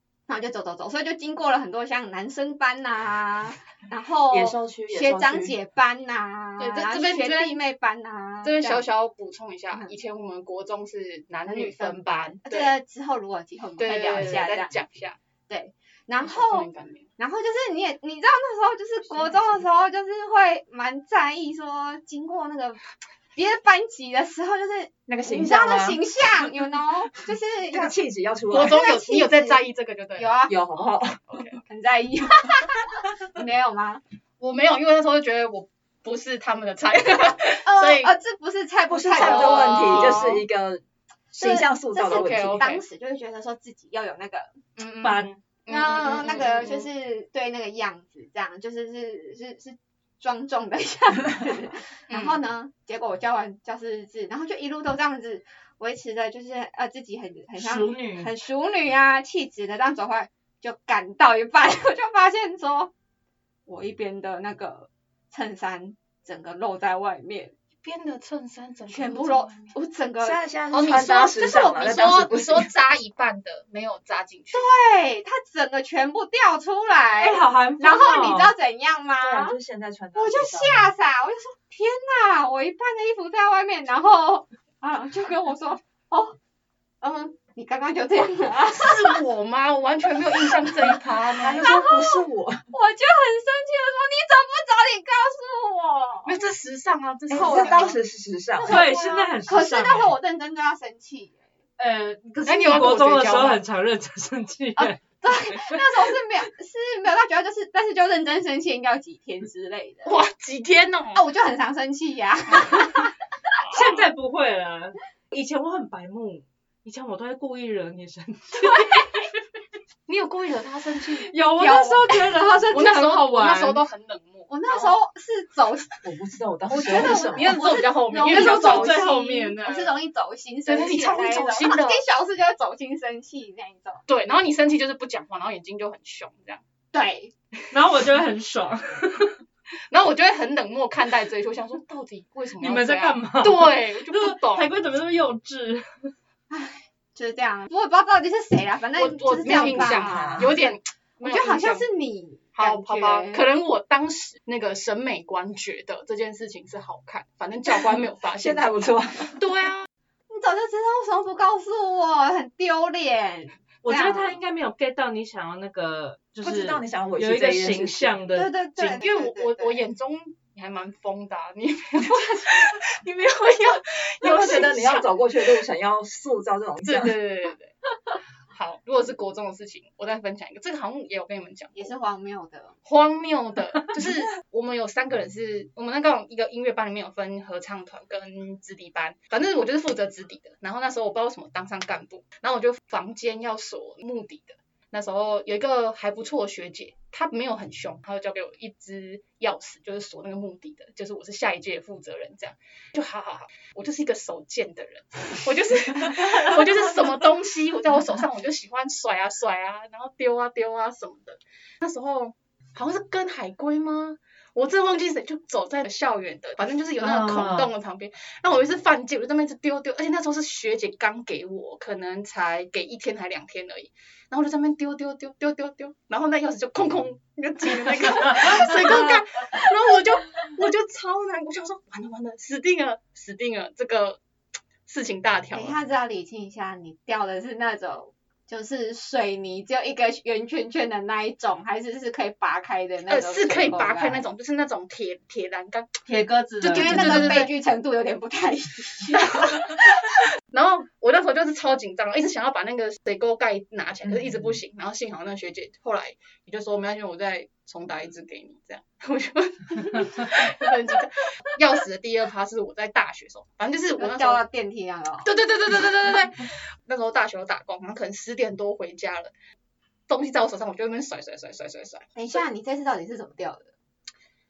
然后就走走走，所以就经过了很多像男生班呐、然后野兽区野学兽长区姐班呐、对这然后这边这学边弟妹班呐、啊这边小小小补充一下，嗯以前我们国中是男男女女分分班，这对个之后如果有机会我们对会对聊对，一下这再样。讲一下。然少后年感言然后就是你也你知道那时候就是国中的时候就是会蛮在意说经过那个别的班级的时候就是那个你形知道象那吗？形象，you know，就是 那个气质要出国来。中这个有气你有在质在意这个就对有了，啊 有好不好？很在意， 你没有吗？我没有，因为那时候就觉得我不是他们的菜，所呃以呃，这不是菜不是菜菜的问哦题，就是一个形象塑造的问这是题。 OK，OK 当时就会觉得说自己要有那个，嗯班，那那个就。嗯嗯嗯嗯嗯是对那个样子，这样就是是是是庄重的样子。然后呢，结果我教完教师日志，然后就一路都这样子维持着，就是呃自己很很像熟女很淑女啊气质的这样走回来，就赶到一半， 我就发现说，我一边的那个衬衫整个露在外面，边的衬衫整个全都部是露，我整个现在现在哦，是你穿说搭就时是尚我嘛？你那当说时不你行说扎一半的没有扎进去，对，它整个全部掉出来。哎，好韩风 然哦后你知道怎样吗？对啊，就是现在穿搭我时就尚吓傻，我就说天哪，我一半的衣服在外面，然后 啊就跟我说 哦，嗯，你刚刚就这样了啊，是我吗？我完全没有印象这一趴他就呢。说不是我， 我就很生气的说你怎么不早点告诉我？没有，这时尚啊，这哎，时后尚来这啊。当时是时尚。对，现在很时尚 可是那时候我认真对他生气耶，呃，可那是你你有要跟我国中的绝时交吗候很常认真生气欸耶，对，那时候是没有 是没有到觉得就是，但是就认真生气应该有几天之类 的。哇，几天哦！啊，我就很常生气呀、现在不会了。以前我很白目，以前我都会故意惹你生气。你有故意惹他生气？有，我有那时候觉得他生 我气那时很好候我玩。那时候都很冷漠。我那时候是走，我不知道我当时我觉为得我什么你。很走比较后面，容因易为那时候我走走最最后后面的。我是容易走心对生对气你的超那会一种，走心的 一小事就会走心生气那一种。对，然后你生气就是不讲话，然后眼睛就很凶这样，对，然后我就会很爽。然后我就会很冷漠看待追求，想说到底为什么你要 们这在样干嘛？对，我就不就是懂。海龟怎么那么幼稚？就是这样。我也不知道到底是谁啦，反我正我就是这没有样印吧。象啊吧有点，我没觉有得好印像象是你好，感好吧，觉可能我当时那个审美观觉得这件事情是好看，反正教官没有发现。 现在还不错。 对啊，你早就知道，为什么不告诉我？很丢脸。我觉这得样他应该没有 get 到你想要那个，就是不知道你想要委屈有一这个一件事情形象的对对对景，因为对我我对我眼中你还蛮疯的啊、你没有你没有 要因有为觉得你要形象走过去的路程要塑造这种这对样对对对 对。好，如果是国中的事情，我再分享一个，这个好像也有跟你们讲过，也是荒谬的。荒谬的，就是我们有三个人是，我们那个一个音乐班里面有分合唱团跟直笛班，反正我就是负责直笛的。然后那时候我不知道为什么当上干部，然后我就房间要锁木笛的。那时候有一个还不错的学姐，她没有很凶，她就交给我一支钥匙，就是锁那个木笛的，就是我是下一届的负责人这样，就好好好，我就是一个手贱的人，我就是我就是什么东西我在我手上我就喜欢甩啊甩啊，然后丢啊丢啊什么的。好像是跟海龟吗？我真的忘记谁，就走在校园的，反正就是有那个孔洞的旁边。那、我我就是犯贱，我就在那边一直丢丢，而且那时候是学姐刚给我，可能才给一天还两天而已。然后我就在那边丢丢丢丢丢丢，然后那钥匙就空空，就进了那个水沟盖，然后我就我就超难过，我想说完了完了，死定了死定了，这个事情大条等一了。下，再理清一下，你掉的是那种就是水泥，只有一个圆圈圈的那一种，还是是可以拔开的那呃，种？是可以拔开那。种，就是那种铁铁栏杆，铁鸽子就的因为对对那对对个对悲剧程度有点不太一样。然后我那时候就是超紧张，一直想要把那个水沟盖拿起来，可是一直不行。然后幸好那学姐后来也就说没关系，我再重打一支给你，这样 我就就很紧张。钥匙的第二趴是我在大学时候，反正就是我那时掉候到电梯那个哦。 对对对对对对对对对，那时候大学有打工，然后可能十点多回家了，东西在我手上，我就在那边甩甩甩甩甩甩， 等一下，你这次到底是怎么掉的？